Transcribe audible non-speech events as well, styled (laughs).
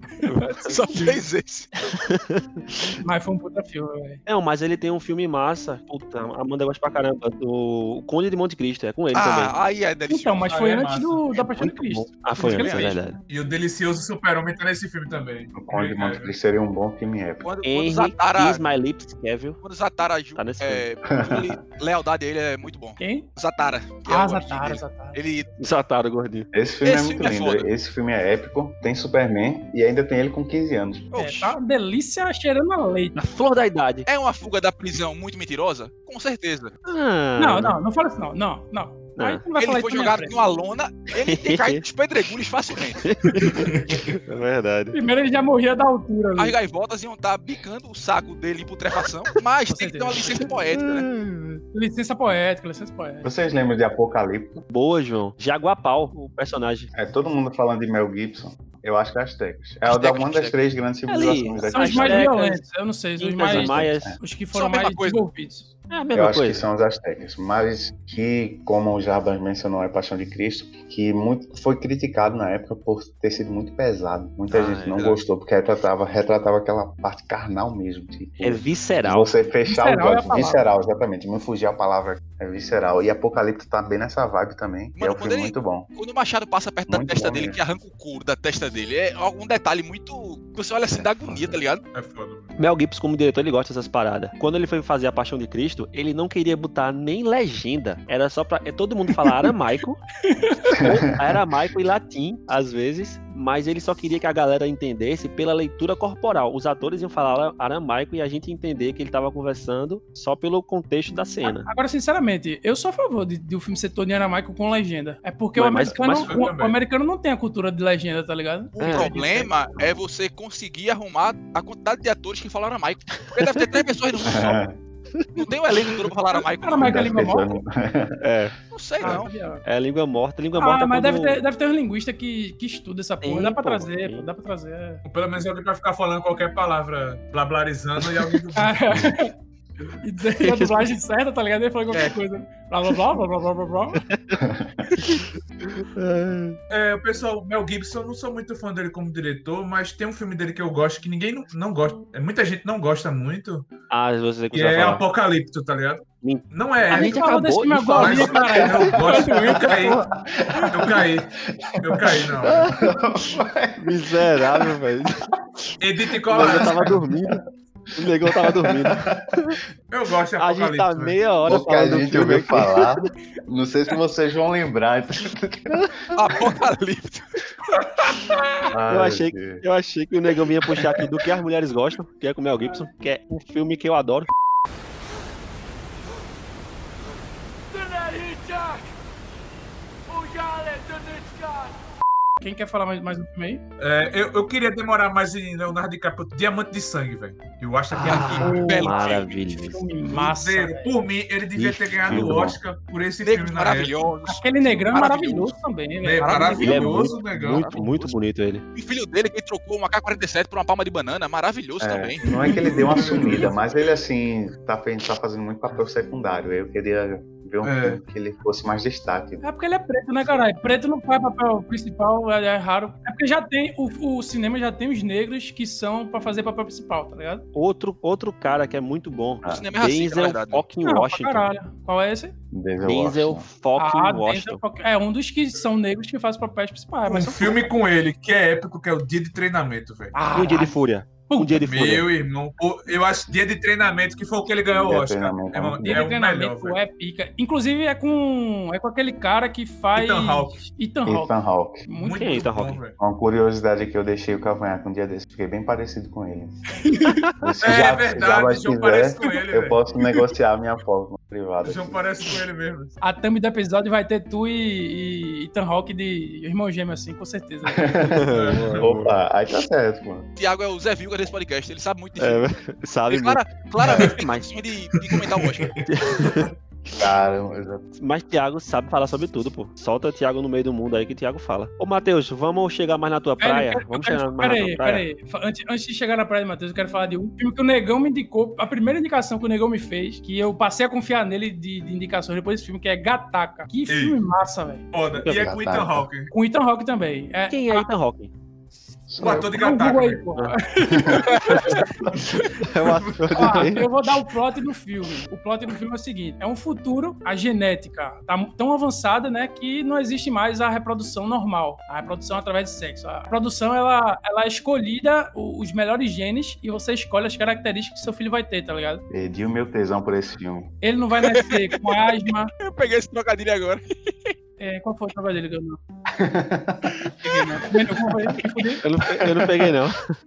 (laughs) Só fez esse. Mas foi um puta filme, velho. Não, mas ele tem um filme massa. Puta, a Amanda gosta pra caramba. Do Conde de Monte Cristo, é com ele também. Ah, aí é delicioso. Então, tá mas foi Ah, é antes massa. do, da Paixão de Cristo. Ah, foi Mas antes, é ele fez. verdade. E o delicioso super-homem tá nesse filme também. O Conde de Monte Cristo seria um bom filme épico. Quando, quando Henry Zatara. Is My Lips Kevin. Quando Zatara Ju, Tá nesse é, ele- lealdade dele é muito bom. Quem? Zatara. que é Ah, o gordinho Zatara, dele. Zatara. Ele Satara, gordinho. Esse filme Esse é muito filme é lindo. foda. Esse filme é épico. Tem Superman e ainda tem ele com 15 anos. É, Oxi. tá uma delícia cheirando a leite. Na flor da idade. É uma fuga da prisão muito mentirosa? Com certeza. Ah, Não, não, não fala isso não. Não, não. Não. Aí tu não vai Ele falar foi isso na minha jogado frente. numa lona, ele tem caído nos pedregulhos facilmente. É verdade. Primeiro ele já morria da altura. As velho. gaivotas iam estar bicando o saco dele em putrefação, mas Com tem que ter certeza. uma licença poética, né? Licença poética, licença poética. Vocês lembram de Apocalipto? Boa, João. Jaguapau, o personagem. É todo mundo falando de Mel Gibson. Eu acho que é Aztecas. É Aztecas, uma das Aztecas. três grandes civilizações Ali, São os daqui. mais Aztecas, violentos, eu não sei, os Incas e mais. Maias. Os que São foram a mesma mais coisa. desenvolvidos. É a É. Eu mesma acho que coisa. são os aztecas, mas que, como o Jarbas mencionou, é Paixão de Cristo, que muito, foi criticado na época por ter sido muito pesado. Muita Ah, gente é não verdade. gostou, porque retratava, retratava aquela parte carnal mesmo. Tipo, É visceral. você fechar Visceral é a os olhos. palavra. visceral, exatamente. Me fugiu a palavra. É visceral. E Apocalipto tá bem nessa vibe também. e Mano, é um quando filme ele- muito bom. Quando o Machado passa perto da Muito testa bom, dele, né? que arranca o couro da testa dele, é algum detalhe muito. que Você olha assim, dá agonia, tá ligado? É foda. Mel Gibson, como diretor, ele gosta dessas paradas. Quando ele foi fazer A Paixão de Cristo, ele não queria botar nem legenda. Era só pra é, todo mundo falar (laughs) aramaico. ou aramaico e latim, às vezes. Mas ele só queria que a galera entendesse pela leitura corporal. Os atores iam falar ara- aramaico e a gente entender que ele tava conversando só pelo contexto da cena. Agora, sinceramente, eu sou a favor de, de o filme ser todo em aramaico com legenda. É porque o, Mas- mas- americano, mas- o- o americano não tem a cultura de legenda, tá ligado? O É. problema é você conseguir arrumar a quantidade de atores que falam aramaico. Porque deve ter três pessoas no mundo só. Não tem um elenco todo pra falar aramaico. não. (laughs) Aramaico é língua morta? É, Não sei, Ah, não. viado. é língua morta. Língua morta Ah, é mas deve quando- ter, deve ter um linguista que, que estuda essa porra. Tem, Dá pra pô, trazer, tem. pô, dá pra trazer. Ou Pelo menos alguém vai ficar falando qualquer palavra, blablarizando e alguém... Cara, (laughs) e dizer a dublagem certa, tá ligado? Ele falou qualquer coisa. Blá blá blá blá blá blá blá blá. É, o pessoal, Mel Gibson, eu não sou muito fã dele como diretor, mas tem um filme dele que eu gosto que ninguém não, não gosta, é, muita gente não gosta muito, Ah, você que que é falar. Apocalipto, tá ligado? Min- Não A é, gente gente falou acabou desse filme de agora, né, mas eu falar caralho. não gosto, (laughs) eu caí. Eu caí. Eu caí, não. Miserável, velho. Edith e O cola. negão tava dormindo. O negão tava dormindo. Eu gosto de A gente tá Apocalipto. velho. meia hora O que a falando do gente filme ouviu aqui. falar, não sei se vocês vão lembrar. (laughs) Ah. Apocalipse. Ah, Eu achei que, eu achei que o negão vinha puxar aqui do que as mulheres gostam, que é com o Mel Gibson, que é um filme que eu adoro. Quem quer falar mais, mais um filme aí? É, eu, eu queria demorar mais em Leonardo DiCaprio. Diamante de Sangue, velho. Eu acho que Ah, aqui. belo maravilha. Filme massa. Zero. velho. Por mim, ele devia Que ter ganhado o filme, Oscar por é esse Negros filme na época. maravilhosos. Aquele negrão é Maravilhoso. maravilhoso também, É, velho. Ele é maravilhoso. Maravilhoso. muito, negão. muito, muito bonito ele. O filho dele que trocou um AK-47 por uma palma de banana, maravilhoso também. É, não é que ele deu uma sumida, mas ele assim tá, fe- tá fazendo muito papel secundário. Eu queria ver um É. filme que ele fosse mais destaque. É porque ele é preto, né, caralho? Preto não faz papel principal, é, é raro. É porque já tem, o, o cinema já tem os negros que são pra fazer papel principal, tá ligado? Outro, outro cara que é muito bom. Ah, O cinema é racista, na Denzel verdade. né? fucking Não, Ah, pra Washington. caralho. Qual é esse? Denzel Denzel Washington. fucking Ah, Washington. dentro- é um dos que são negros que fazem papéis principais. Um Mas são filme com ele, que é épico, que é o Dia de Treinamento, velho. E um dia de fúria. Um dia de fúria. Meu irmão, pô, eu acho Dia de Treinamento, que foi o que ele ganhou o Dia de Oscar. Treinamento, né? É, muito mano, bom. Dia é de o melhor, treinamento velho. é pica. Inclusive é com é com aquele cara que faz Ethan Hawke. Ethan Hawke. Ethan Hawke. Muito Quem é Ethan bom, Hawke? velho. Uma curiosidade que eu deixei o cavanhaque um dia desse, fiquei bem parecido com (laughs) ele. Se É, já- verdade, Jabba o João parece com ele, eu velho. posso né? negociar a minha forma O privada. João aqui. parece com ele (laughs) mesmo. A thumb do episódio vai ter tu e, e Ethan Hawke de irmão gêmeo assim, (laughs) com certeza. Opa, aí tá certo, mano. O Thiago é o Zé Vilga desse podcast, ele sabe muito de filme. É, (laughs) sabe, Ele muito. clara, claramente tem Mas- condições de, de comentar o Oscar. Caramba, eu já Mas Thiago sabe falar sobre tudo, pô. Solta Thiago no meio do mundo aí que Thiago fala. Ô, Matheus, vamos chegar mais na tua praia? Vamos chegar mais na tua Peraí, praia? peraí. Fa- Antes, antes de chegar na praia, Matheus, eu quero falar de um filme que o Negão me indicou. A primeira indicação que o Negão me fez, que eu passei a confiar nele de, de indicações depois desse filme, que é Gataca. Que filme massa, velho. Foda. E é com o Ethan tá. Hawke. Com Ethan Hawke também. É, Quem é Ethan Hawking? O ator de Dá um Gataca, Google aí, velho. porra. É o ator Ó, eu vou dar o plot do filme. O plot do filme é o seguinte: é um futuro, a genética tá mu- tão avançada, né, que não existe mais a reprodução normal, a reprodução é através de sexo. A reprodução ela, ela é escolhida o- os melhores genes e você escolhe as características que seu filho vai ter, tá ligado? perdi o meu tesão por esse filme. Ele não vai nascer com asma. Eu peguei esse trocadilho agora. É, qual foi o trabalho dele, Gabriel? Peguei, não. Também não, como foi? Me fudei. Eu não, eu não peguei, não.